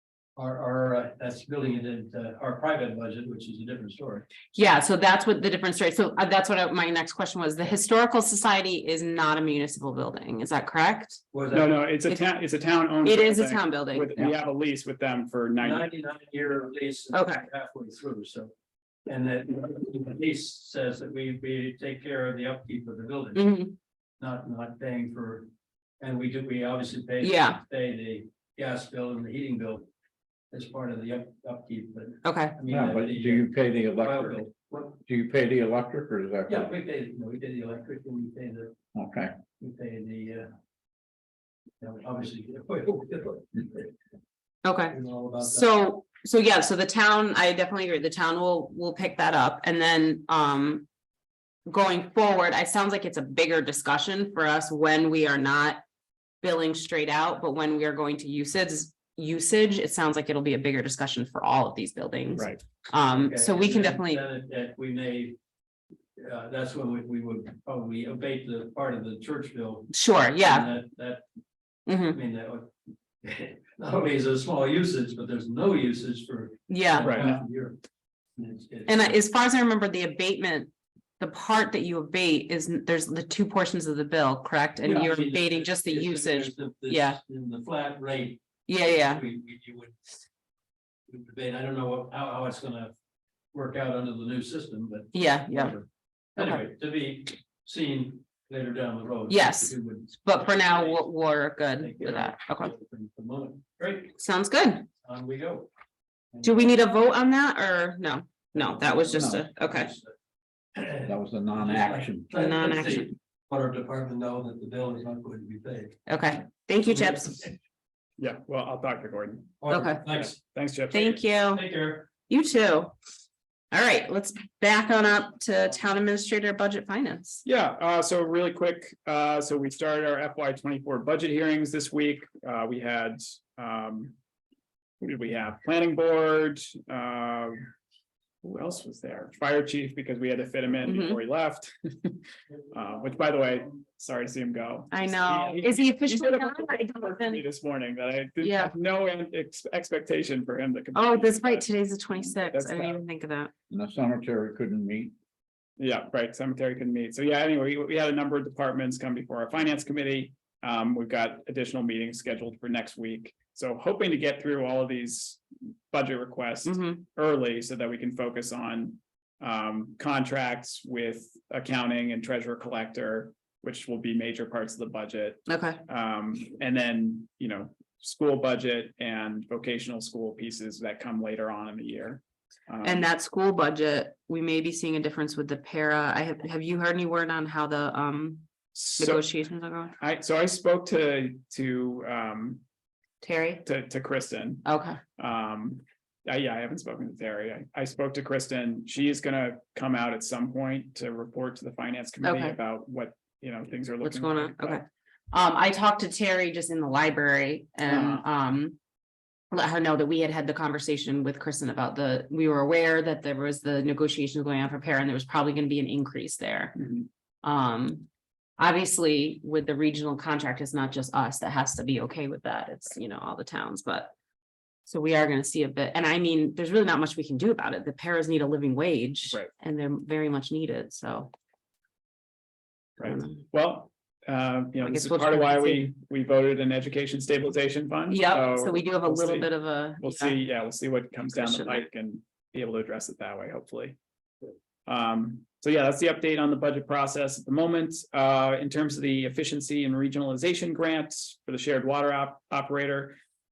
our, our, uh, that's building it into our private budget, which is a different story. Yeah, so that's what the difference, right? So uh, that's what I- my next question was. The Historical Society is not a municipal building, is that correct? Was No, that no, it's a It- town, it's a town owned. It is a town building. Um, With, we have a lease with them for ninety, ninety-nine year lease? and Okay. Halfway through, so. And that lease says that we, we take care of the upkeep of the building, Mhm. not, not paying for, and we do, we obviously pay. Yeah. Pay the gas bill and the heating bill as part of the up- upkeep, but Okay, I mean. Yeah, but do the, you pay the uh, oil electric, bill. What- do you pay the electric or is that? Yeah, we pay, no, we did the electric and we pay the Okay, We pay the, uh. you know, obviously. we okay. know all about that. So, so yeah, so the town, I definitely agree, the town will, will pick that up and then, um. Going forward, it sounds like it's a bigger discussion for us when we are not billing straight out, but when we are going to usage, usage, it sounds like it'll be a bigger discussion for all of these buildings. right, Um, so Okay, we can and then- definitely, then it- That we may, uh, that's when we, we would probably abate the part of the church bill. sure, yeah. And That, mhm. that, I mean, that would. Not only is it a small usage, but there's no usage for. Yeah, Right. half a year. And it's- it's- and I- as far as I remember, the abatement, the part that you abate is, n- there's the two portions of the bill, correct? Yeah, And I you're mean, abating just the it's- usage. it's the- this- yeah. In the flat rate. Yeah, yeah, We, we, you would. would Debate, I don't know what, how, how it's gonna work out under the new system, but. yeah, yeah. Anyway, to be seen later down the road. Yes, We would- But for now, we're, we're good Thank you. with that. Okay, For the moment. Great, sounds good. on we go. Do we need a vote on that or no? No, that was just a, okay. that was a non-action. Let- let's Non-action. see, Let our department know that the bill is not going to be paid. Okay, thank you, Chips. yeah, well, I'll talk to Gordon. Okay. Thanks, Thanks, Chip. Thank you. take care. You too. All right, let's back on up to Town Administrator Budget Finance. Yeah, uh, so really quick, uh, so we started our FY twenty-four budget hearings this week. Uh, we had, um. Who did we have? Planning Board, uh. Who else was there? Fire Chief, because we had to fit him in Mhm. before he left. Uh, which, by the way, sorry to see him go. I know. He- he- Is he he officially did a done? I report don't for even- me This morning that I didn't Yeah. have no ex- expectation for him to. come. Oh, that's right. Today's the twenty-sixth. That's I didn't bad. even think of that. And the cemetery couldn't meet. Yeah, right, cemetery can meet. So yeah, anyway, we- we had a number of departments come before our finance committee. Um, we've got additional meetings scheduled for next week. So hoping to get through all of these budget requests Mhm. early so that we can focus on um, contracts with accounting and treasurer collector, which will be major parts of the budget. Okay, Um, and then, you know, school budget and vocational school pieces that come later on in the year. Um, and that school budget, we may be seeing a difference with the para. I have, have you heard any word on how the um so- negotiations are going? I, so I spoke to, to, um, Terry? to, to Kristen. Okay, Um, I, yeah, I haven't spoken to Terry. I, I spoke to Kristen. She is gonna come out at some point to report to the finance committee Okay. about what, you know, things are looking. what's going on? like, but- Okay. Um, I talked to Terry just in the library and um let her know that we had had the conversation with Kristen about the, we were aware that there was the negotiations going on for para and there was probably gonna be an increase there. Mhm. Um, obviously, with the regional contract, it's not just us that has to be okay with that. It's, you know, all the towns, but. So we are gonna see a bit, and I mean, there's really not much we can do about it. The paras need a living wage. Right. And they're very much needed, so. I don't Right. know. Well, uh, you I know, guess this is we'll part of try why and we, we voted an education stabilization fund. Yep, so we do have a we'll little see. bit of a. We'll yeah. see, yeah, we'll see what comes down the Discussion. pike and be able to address it that way, hopefully. Um, so yeah, that's the update on the budget process at the moment. Uh, in terms of the efficiency and regionalization grants for the shared water op- operator.